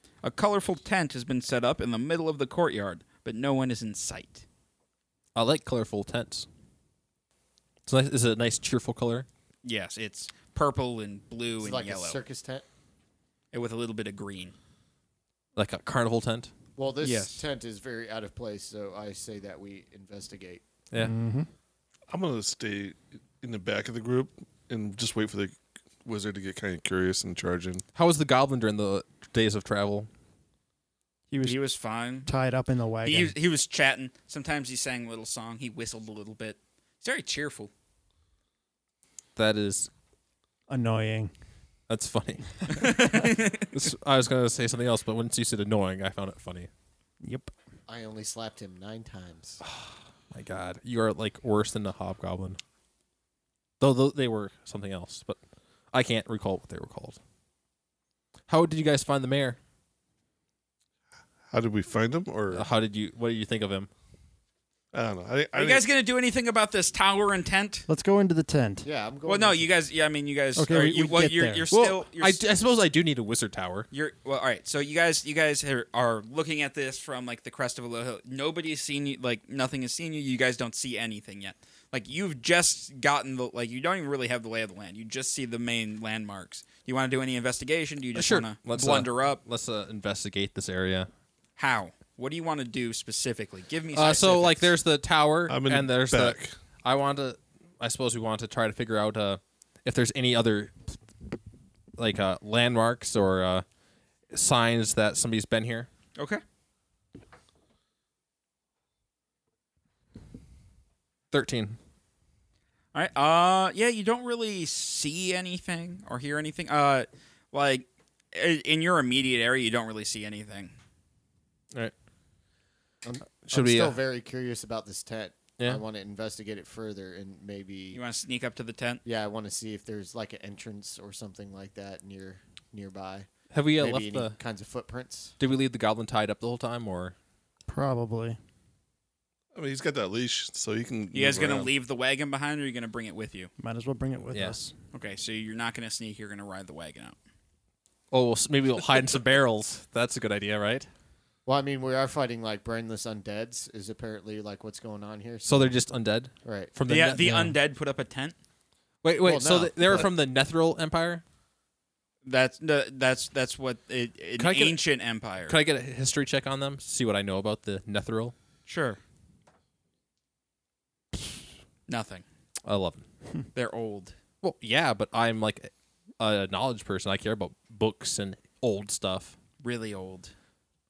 A colorful tent has been set up in the middle of the courtyard, but no one is in sight. I like colorful tents. It's nice. Is it a nice, cheerful color? Yes, it's purple and blue This is and like yellow, a circus tent. and with a little bit of green. Like a carnival tent? Well, this Yes. tent is very out of place, so I say that we investigate. Yeah. I'm gonna stay in the back of the group and just wait for the wizard to get kind of curious and charge in. How was the goblin during the days of travel? He was He was fine. tied up in the wagon. He, was- he was chatting. Sometimes he sang a little song. He whistled a little bit. He's very cheerful. That is, Annoying. that's funny. This- I was gonna say something else, but once you said annoying, I found it funny. Yep. I only slapped him nine times. My God, you are like worse than the hobgoblin. Though, though they were something else, but I can't recall what they were called. How did you guys find the mayor? How did we find him? Or How did you? What did you think of him? I don't know. I, I Are you guys gonna do anything about this tower and tent? Let's go into the tent. Yeah, I'm going. Well, no, with- you guys. Yeah, I mean, you guys. Okay, are, we- you, we well, get you're, there. you're still. You're, I, s- d- I suppose I do need a wizard tower. you're well. All right. So you guys, you guys are, are looking at this from like the crest of a low hill. Nobody's seen you. Like nothing has seen you. You guys don't see anything yet. Like you've just gotten the like. You don't even really have the lay of the land. You just see the main landmarks. Do you want to do any investigation? Do you just sure. want to Let's, uh, blunder up? Let's uh, investigate this area. How? What do you want to do specifically? Give me. Uh, so like specifics. there's the tower I'm in and the there's back. the I want to I suppose we want to try to figure out uh, if there's any other like uh, landmarks or uh, signs that somebody's been here. Okay. 13. All right. Uh, yeah, you don't really see anything or hear anything. Uh, like i- in your immediate area, you don't really see anything. All right. I'm, Should I'm we, still uh, very curious about this tent. Yeah. I want to investigate it further and maybe. You want to sneak up to the tent? yeah, I want to see if there's like an entrance or something like that near nearby. Have we uh, maybe left any the kinds of footprints. Did we leave the goblin tied up the whole time or Probably. I mean, he's got that leash, so he can. You guys move gonna around. leave the wagon behind, or you gonna bring it with you? Might as well bring it with Yeah. us. Okay, so you're not gonna sneak. You're gonna ride the wagon out. Oh, well, s- maybe we'll hide in some barrels. That's a good idea, right? Well, I mean, we are fighting like brainless undeads is apparently like what's going on here. So they're just undead right. from the The, ne- the undead put up a tent. Wait, wait. Well, so no, th- they're but- from the Netheril Empire? That's no, that's that's what it, an Can I get a- ancient empire. Could I get a history check on them? See what I know about the Netheril? sure. Nothing. 11. They're old. Well, yeah, but I'm like a knowledge person. I care about books and old stuff. Really old.